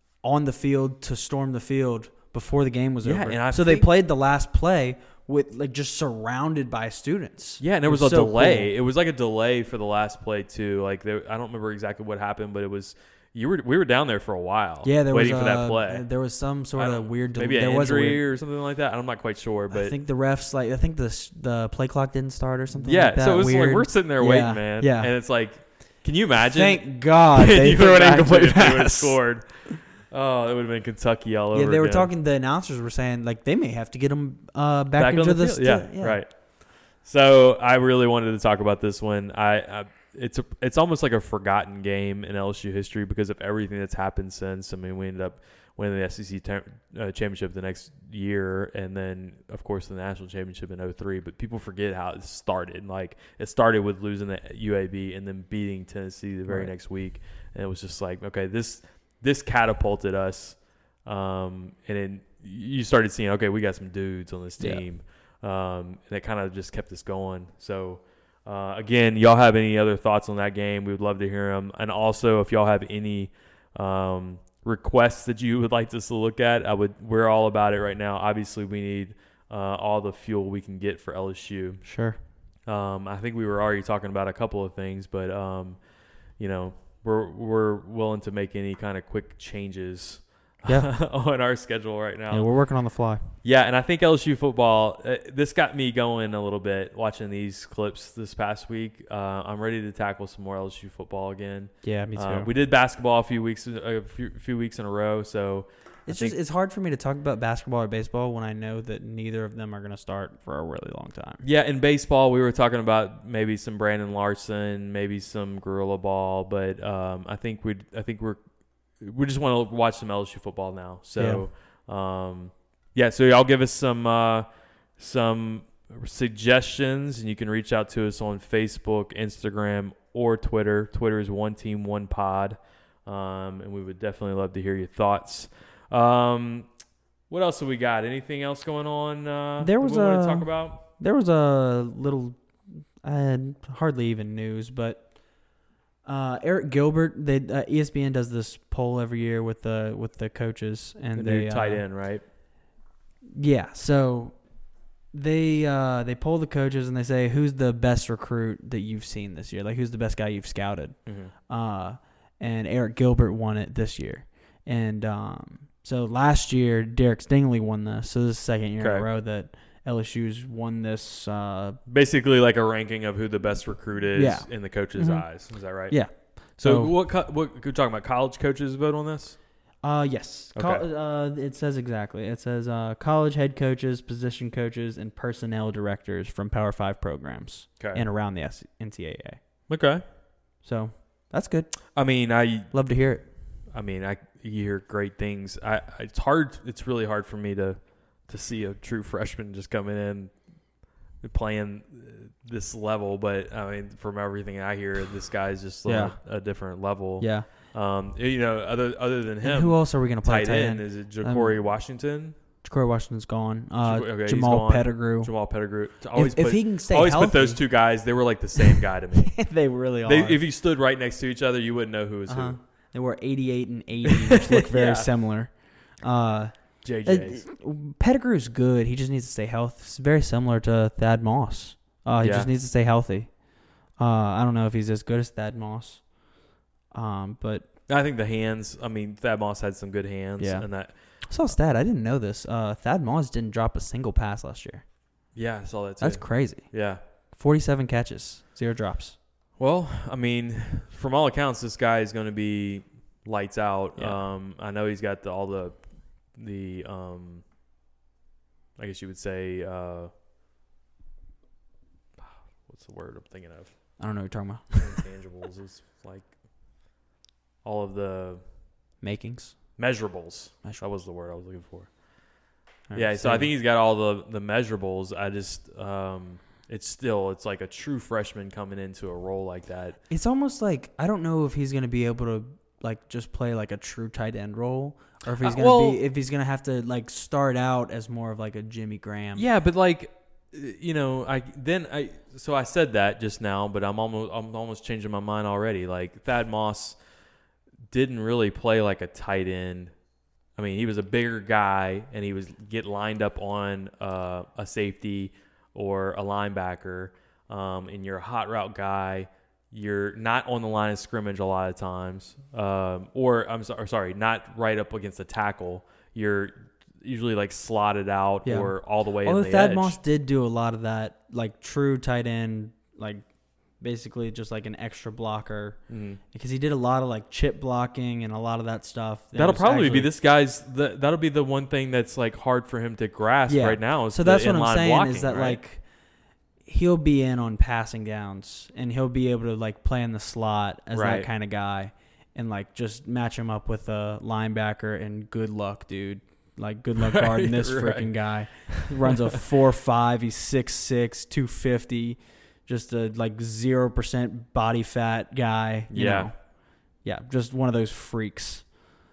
on the field to storm the field before the game was Yeah, over. and I so they think- played the last play with like just surrounded by students. Yeah, and there It was, a so delay. cool. It was like a delay for the last play too. Like there, I don't remember exactly what happened, but it was you were we were down there for a while. Yeah, there waiting was for uh, that play. There was some I sort don't- of weird delay. maybe an there was a injury weird, or something like that. I'm not quite sure, but I think the refs like I think the s- the play clock didn't start or something. Yeah, like that. so it's weird. like we're sitting there Yeah, waiting, man. Yeah, and it's like, can you imagine? thank God And they you threw would an have incomplete pass. scored. Oh, it would have been Kentucky all over. Yeah, they were again. talking. The announcers were saying like they may have to get them uh, back, back, into on the, the field. Yeah, sti- right. So I really wanted to talk about this one. I, I it's a, it's almost like a forgotten game in LSU history because of everything that's happened since. I mean, we ended up winning the SEC ter- uh, championship the next year, and then of course the national championship in 03. But people forget how it started. Like it started with losing the UAB and then beating Tennessee the very Right. next week, And it was just like, okay, this this catapulted us. Um, and then you started seeing, okay, we got some dudes on this Yeah. team. Um, and it kind of just kept us going. So, uh, again, y'all have any other thoughts on that game? We would love to hear them. And also, if y'all have any um, requests that you would like us to look at, I would. We're all about it right now. Obviously, we need uh, all the fuel we can get for LSU. Sure. Um, I think we were already talking about a couple of things, but um, you know, we're we're willing to make any kind of quick changes Yeah. on our schedule right now. yeah, we're working on the fly. Yeah, and I think LSU football. Uh, this got me going a little bit watching these clips this past week. Uh, I'm ready to tackle some more LSU football again. Yeah, me Uh, we did basketball a few weeks a few, few weeks in a row, so it's I think- just it's hard for me to talk about basketball or baseball when I know that neither of them are going to start for a really long time. Yeah, in baseball, we were talking about maybe some Brandon Larson, maybe some Gorilla Ball, but um, I think we I think we're we just want to watch some LSU football now. So, um, yeah, so y'all give us some uh, some suggestions, and you can reach out to us on Facebook, Instagram, or Twitter. Twitter is one team one pod, um, and we would definitely love to hear your thoughts. Um, what else have we got? Anything else going on? Uh, There that was we want a- to talk about. There was a little uh, hardly even news, but uh, Eric Gilbert, they uh, ESPN does this poll every year with the with the coaches and the they new tight uh, end, right? Yeah, so they uh, they poll the coaches and they say who's the best recruit that you've seen this year, like who's the best guy you've scouted. Mm-hmm. uh, and Eric Gilbert won it this year. And um, so last year, Derek Stingley won this. So this is the second year in Okay. a row that LSU's won this. Uh, Basically, like a ranking of who the best recruit is Yeah. in the coach's Mhm. eyes. Is that right? yeah. So, So- what co- what we're talking about? College coaches vote on this. Uh, yes. Col- Okay. uh, it says exactly. It says uh, college head coaches, position coaches, and personnel directors from Power Five programs Okay. and around the S- NCAA. okay. So that's good. I mean, I Love to hear it. I mean, I you hear great things. I it's hard. It's really hard for me to to see a true freshman just coming in playing uh, this level. But I mean, from everything I hear, this guy's just on Yeah. a, a different level. Yeah. Um. You know, other other than him, And who else Um, are we going to play? tight, end, is it Ja'Cory Washington? Corey Washington's gone. Uh, Okay, he's Jamal gone. Pettigrew. Jamal Pettigrew. To if, Always if put, he can stay always put those healthy- two guys. They were like the same guy to me. they really are. they, if you stood right next to each other, you wouldn't know who was Uh-huh. They were 88 and 80, which look very Yeah. similar. Uh, who. JJ's. it- Pettigrew's good. He just needs to stay healthy. It's very similar to Thad Moss. Uh, he Yeah. just needs to stay healthy. Uh, I don't know if he's as good as Thad Moss. Um, but I think the hands. I mean, Thad Moss had some good hands. Yeah. And that. I saw a stat. I didn't know this. Uh, Thad Moss didn't drop a single pass last year. Yeah, I saw that too. That's crazy. yeah. 47 catches, zero drops. Well, I mean, from all accounts, this guy is going to be lights out. Yeah. Um, I know he's got the, all the the um, I guess you would say uh, what's the word I'm thinking of? I don't know what you're talking about. intangibles is like all of the Makings. measurables. That Measurables. was the word I was looking for. All right, yeah, so I think he's got all the the measurables. I just um it's still it's like a true freshman coming into a role like that. It's almost like I don't know if he's gonna be able to like just play like a true tight end role, or if he's Uh, gonna well- be if he's gonna have to like start out as more of like a Jimmy Graham. Yeah, but like uh, you know, I then I so I said that just now, but I'm almost I'm almost changing my mind already. Like Thad Moss didn't really play like a tight end. I mean, he was a bigger guy and he was get lined up on uh, a safety or a linebacker. Um, and you're a hot route guy. You're not on the line of scrimmage a lot of times, um, or I'm so, or sorry, not right up against a tackle. You're usually like slotted out Yeah. or all the way although in the Thad edge. Moss did do a lot of that, like true tight end, like basically just like an extra blocker, Mm-hmm. because he did a lot of like chip blocking and a lot of that stuff. and That'll was probably be actually- this guy's. The, that'll be the one thing that's like hard for him to grasp Yeah. right now. Is So the that's what inline I'm saying blocking, is that right? like he'll be in on passing downs and he'll be able to like play in the slot as Right. that kind of guy and like just match him up with a linebacker and good luck, dude. Like good luck guarding this right. freaking guy. He runs a four five, he's six six, two fifty, just a like zero percent body fat guy. you Yeah. know. Yeah, just one of those freaks.